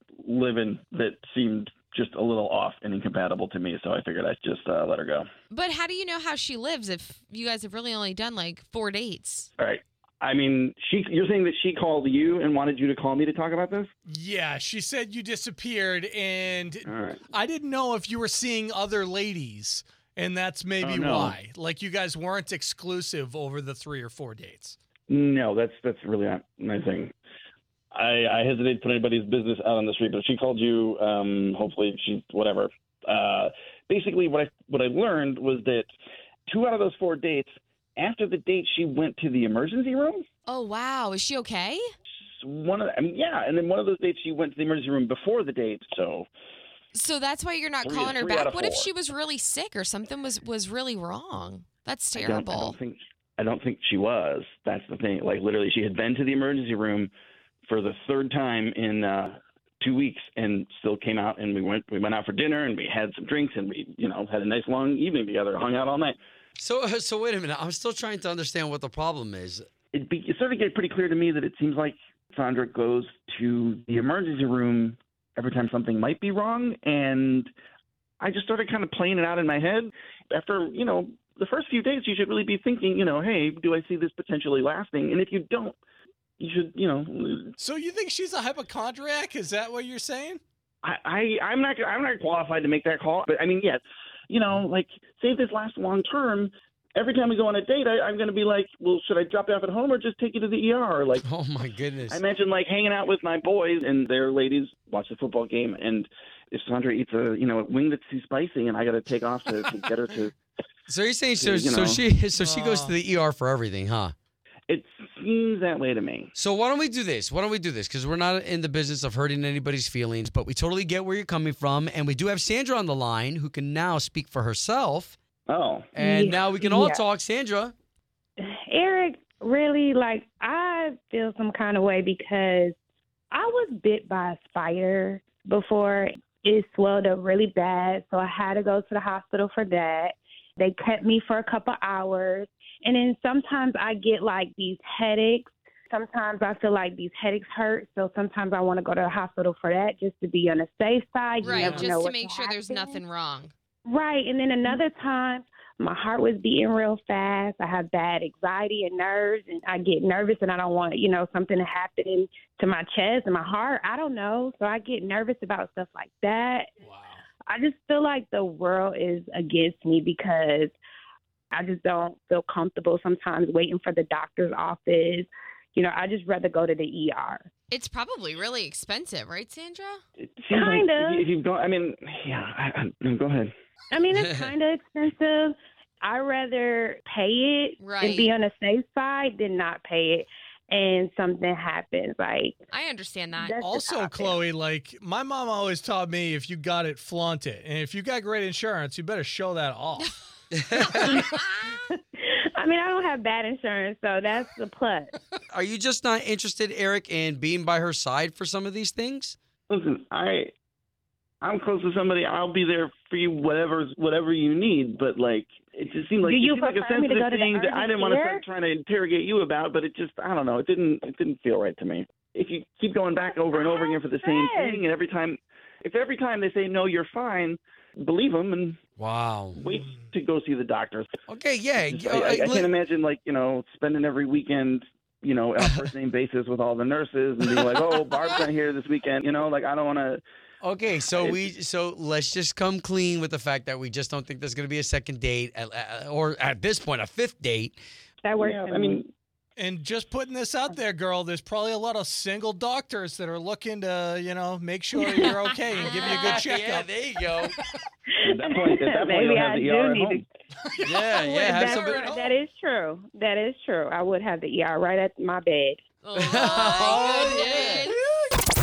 living that seemed just a little off and incompatible to me. So I figured I'd just uh, let her go. But how do you know how she lives if you guys have really only done like four dates? All right. I mean, she. You're saying that she called you and wanted you to call me to talk about this? Yeah, she said you disappeared, and All right. I didn't know if you were seeing other ladies, and that's maybe Oh, no. why. Like you guys weren't exclusive over the three or four dates. No, that's that's really not my thing. I, I hesitate to put anybody's business out on the street, but if she called you, um, hopefully she whatever. Uh, basically, what I what I learned was that two out of those four dates, after the date she went to the emergency room. Oh wow, is she okay? One of the, I mean, yeah, and then one of those dates she went to the emergency room before the date. So So that's why you're not Three- calling her three out back. of What if four. she was really sick or something was was really wrong? That's I don't, I terrible. don't think I don't think she was. That's the thing. Like literally, she had been to the emergency room for the third time in uh, two weeks, and still came out. And we went we went out for dinner, and we had some drinks, and we you know had a nice long evening together, hung out all night. So, so wait a minute. I'm still trying to understand what the problem is. it, be, it started to get pretty clear to me that it seems like Sandra goes to the emergency room every time something might be wrong, and I just started kind of playing it out in my head. After you know the first few days, you should really be thinking, you know, hey, do I see this potentially lasting? And if you don't, you should, you know, So you think she's a hypochondriac? Is that what you're saying? I, I I'm not I'm not qualified to make that call, but I mean, yes, you know, like say this lasts long term. Every time we go on a date, I, I'm going to be like, well, should I drop you off at home or just take you to the ER? Like, Oh my goodness. I imagine like hanging out with my boys and their ladies watch the football game, and if Sandra eats a you know a wing that's too spicy, and I got to take off to, to get her to. so you're saying so, You so know. she so she goes Oh. to the ER for everything, huh? It seems that way to me. So why don't we do this? Why don't we do this? Because we're not in the business of hurting anybody's feelings, but we totally get where you're coming from, and we do have Sandra on the line who can now speak for herself, Oh, and Yeah. now we can all Yeah. talk. Sandra, Eric, really, like, I feel some kind of way because I was bit by a spider before. It swelled up really bad, so I had to go to the hospital for that. They cut me for a couple hours, and then sometimes I get like these headaches. Sometimes I feel like these headaches hurt, so sometimes I want to go to the hospital for that just to be on the safe side. You Right, never know just to what make sure there's happen. nothing wrong. Right. And then another time, my heart was beating real fast. I have bad anxiety and nerves, and I get nervous, and I don't want, you know, something to happen to my chest and my heart. I don't know. So I get nervous about stuff like that. Wow. I just feel like the world is against me because I just don't feel comfortable sometimes waiting for the doctor's office. You know, I just rather go to the ER. It's probably really expensive, right, Sandra? it seems like Kinda. if you've gone, I mean, yeah. I, I, go ahead. I mean, it's kind of expensive. I rather pay it Right. and be on the safe side than not pay it, and something happens. Like I understand that's that. just how Also, I feel. Chloe, like my mom always taught me, if you got it, flaunt it, and if you got great insurance, you better show that off. I mean, I don't have bad insurance, so that's the plus. are you just not interested, Eric, in being by her side for some of these things? listen, I I'm close to somebody. I'll be there for you, whatever whatever you need. But like, it just seemed like Do it you seemed like a prefer me to sensitive go to the thing that I urgent didn't want to care? start trying to interrogate you about. But it just, I don't know. It didn't it didn't feel right to me. If you keep going back over and over again for the same Yes. thing, and every time, if every time they say no, you're fine, believe them and Wow. wait to go see the doctor. Okay, yeah. Just- y- I, I, I uh, li- can't imagine like you know spending every weekend you know on a first name basis with all the nurses and being like, oh, Barb's not here this weekend. You know, like I don't want to. Okay, so we so let's just come clean with the fact that we just don't think there's going to be a second date, at- at- or at this point, a fifth date. That works. Yeah, for I me. mean, And just putting this out there, girl, there's probably a lot of single doctors that are looking to, you know, make sure you're okay and give you a Ah, good yeah, checkup. there you go. At that point, at that point, Maybe you'll have I the do ER at need to- home. Yeah, yeah. Have That's- somebody. that is true. That is true. I would have the ER right at my bed. Oh, my yeah. goodness.